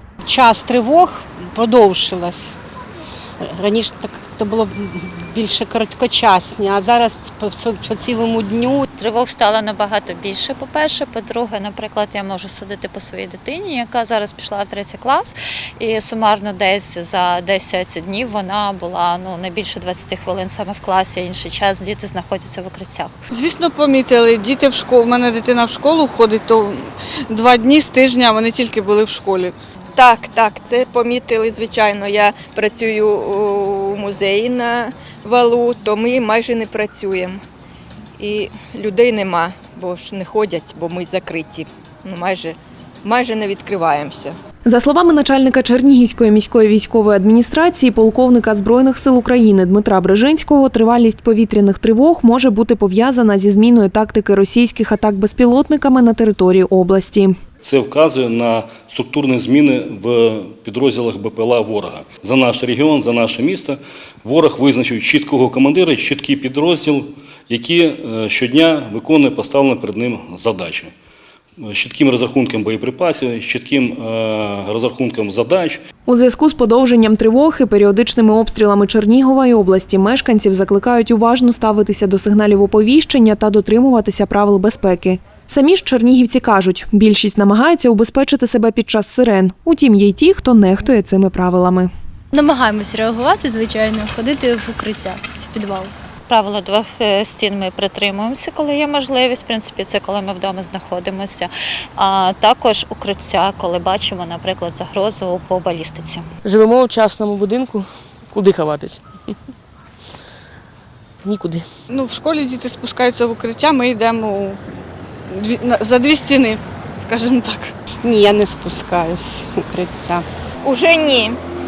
час тривог продовжилась. Раніше так то було більше короткочасні, а зараз по, по цілому дню Тривог стало набагато більше. По-перше, по-друге, наприклад, я можу судити по своїй дитині, яка зараз пішла в третій клас, і сумарно десь за 10 днів вона була ну не більше 20 хвилин саме в класі. а Інший час діти знаходяться в укриттях. Звісно, помітили. Діти в школу. У мене дитина в школу ходить, то два дні з тижня вони тільки були в школі. Так, так, це помітили, звичайно. Я працюю у музеї на валу, то ми майже не працюємо. І людей нема, бо ж не ходять, бо ми закриті. Ну, майже, майже не відкриваємося. За словами начальника Чернігівської міської військової адміністрації, полковника Збройних сил України Дмитра Брижинського, тривалість повітряних тривог може бути пов'язана зі зміною тактики російських атак безпілотниками на території області. Це вказує на структурні зміни в підрозділах БПЛА ворога. За наш регіон, за наше місто ворог визначив чіткого командира, чіткий підрозділ, який е, щодня виконує поставлену перед ним задачі. З чітким розрахунком боєприпасів, з чітким е, розрахунком задач, У зв'язку з подовженням тривог і періодичними обстрілами Чернігова і області мешканців закликають уважно ставитися до сигналів оповіщення та дотримуватися правил безпеки. Самі ж чернігівці кажуть, більшість намагається убезпечити себе під час сирен. Утім, є й ті, хто нехтує цими правилами. Намагаємось реагувати, звичайно, ходити в укриття в підвал. Правило двох е, стін ми притримуємося, коли є можливість. В принципі, це коли ми вдома знаходимося. А також укриття, коли бачимо, наприклад, загрозу по балістиці. Живемо в частному будинку. Куди ховатись? Нікуди. Ну, в школі діти спускаються в укриття, ми йдемо у за дві стіни, скажімо так. ні, я не спускаюсь з укриття. Уже ні.